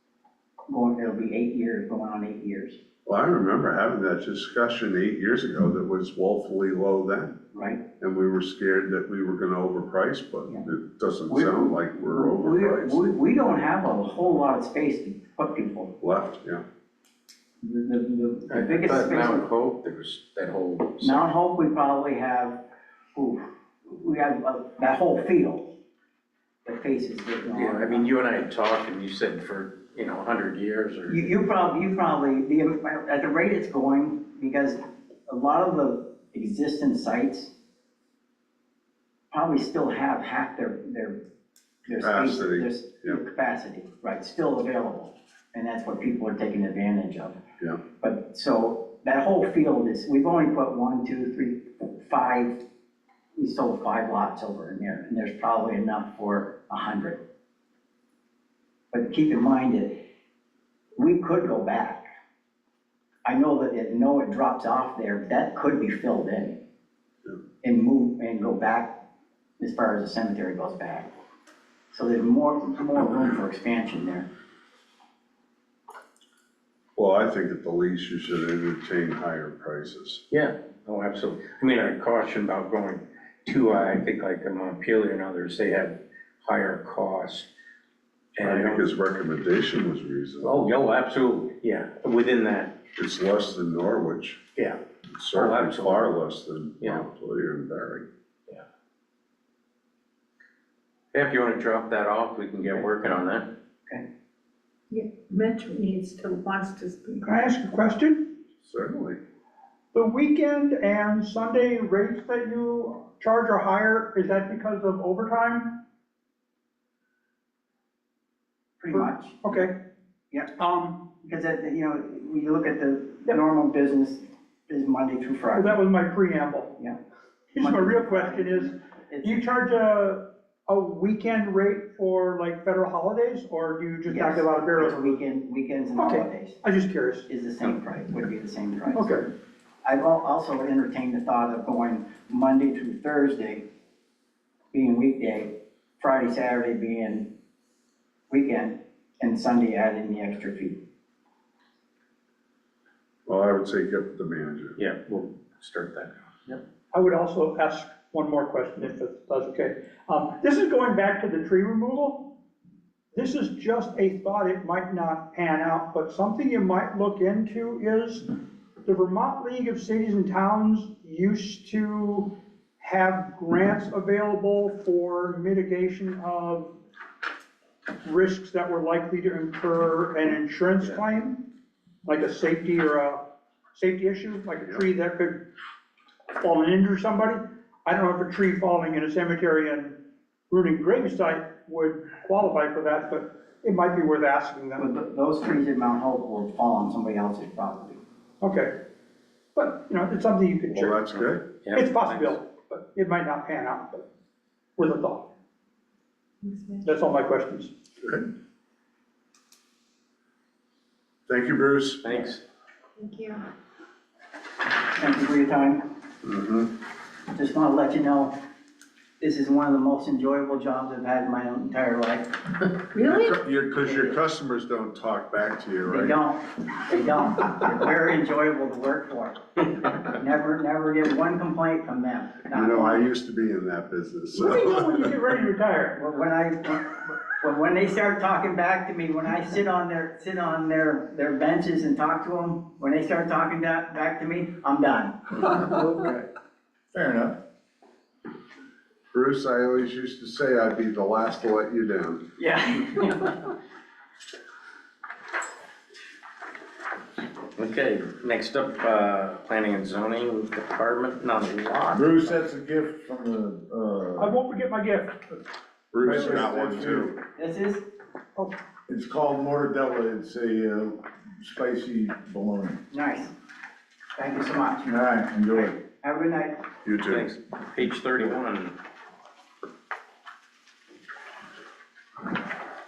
Going, it'll be eight years, going on eight years, Well, I remember having that discussion eight years ago that was woefully low then. right? And we were scared that we were gonna overprice, but Yeah. it doesn't We- sound like we're We- overpriced. We, we don't have a whole lot of space to put people. Left, yeah. The, the, the- the I biggest thought space. Mount Hope, there was that whole. Mount Hope, we probably have, ooh, we have uh, that whole field that faces the. Yeah, I mean, you and I had talked and you said for, you know, a hundred years or. You, you probably, you probably, the, at the rate it's going, because a lot of the existing sites probably still have half their, their, their space, Capacity, their s- yeah. their capacity, right, still available. And that's what people are taking advantage of. Yeah. But, so, that whole field is, we've only put one, two, three, five, we sold five lots over in there, and there's probably enough for a hundred. But keep in mind that we could go back. I know that, it no, it drops off there, that could be filled in. Yeah. And move, and go back as far as the cemetery goes back. So there's more, more room for expansion there. Well, I think at the least you should entertain higher prices. Yeah, oh, absolutely. I mean, I caution about going too high. I think like in Montpelier and others, they have higher costs. And I I think don't, his recommendation was reasonable. oh, no, absolutely, yeah, within that, It's less than Norwich, yeah. Oh, It's certainly absolutely. far less than Yeah. Montpelier and Barry. If you wanna drop that off, we can get working on that. Mitch needs to, wants to speak. Can I ask a question? Certainly. The weekend and Sunday rates that you charge are higher, is that because of overtime? Pretty much, Okay. Yeah. Um, because that, you know, when you look at the normal business, is Monday through well, Friday. that was my preamble. Yeah. Here's my real question is, It's- do you charge a, a weekend rate for like federal holidays, or do you just knock Yes, it out of it's barrel? Weekend, weekends and Okay. holidays I'm just curious. is the same price, would be the same price. Okay. I've al- also entertained the thought of going Monday through Thursday being weekday, Friday, Saturday being weekend, and Sunday adding the extra fee. Well, I would say get the manager. Yeah, we'll start that. I would also ask one more question if that's okay. Um, this is going back to the tree removal. This is just a thought, it might not pan out, but something you might look into is the Vermont League of Cities and Towns used to have grants available for mitigation of risks that were likely to incur an insurance Yeah. claim, like a safety or a safety issue, like a tree that could falling into somebody. I don't know if a tree falling in a cemetery and ruining gravesite would qualify for that, but it might be worth asking them. But th- those trees at Mount Hope will fall on somebody else's property. Okay. But, you know, it's something you could Well, check. that's good. Yeah, It's possible, but it might not pan out, but with a thought. That's all my questions. Good. Thank you, Bruce. Thanks. Thank you. Thank you for your time. Mm-hmm. Just want to let you know, this is one of the most enjoyable jobs I've had in my entire life. Really? Your, because your customers don't talk back to you, They right? don't, they don't. They're very enjoyable to work for. Never, never get one complaint from them. not You know, I one. used to be in that business, Let me so. know when you get ready to retire. Well, When I, when, when they start talking back to me, when I sit on their, sit on their, their benches and talk to them, when they start talking that, back to me, I'm done. Okay, fair enough. Bruce, I always used to say I'd be the last to let you down. Yeah. Okay, next up, uh, planning and zoning department, not a lot. Bruce, that's a gift from the, I uh, won't forget my gift. Bruce got one too. This is, it's called mortadella, it's a uh, spicy bologna. nice. Thank you so much. All right, enjoy it. Have a good night. You too. Thanks. Page thirty-one.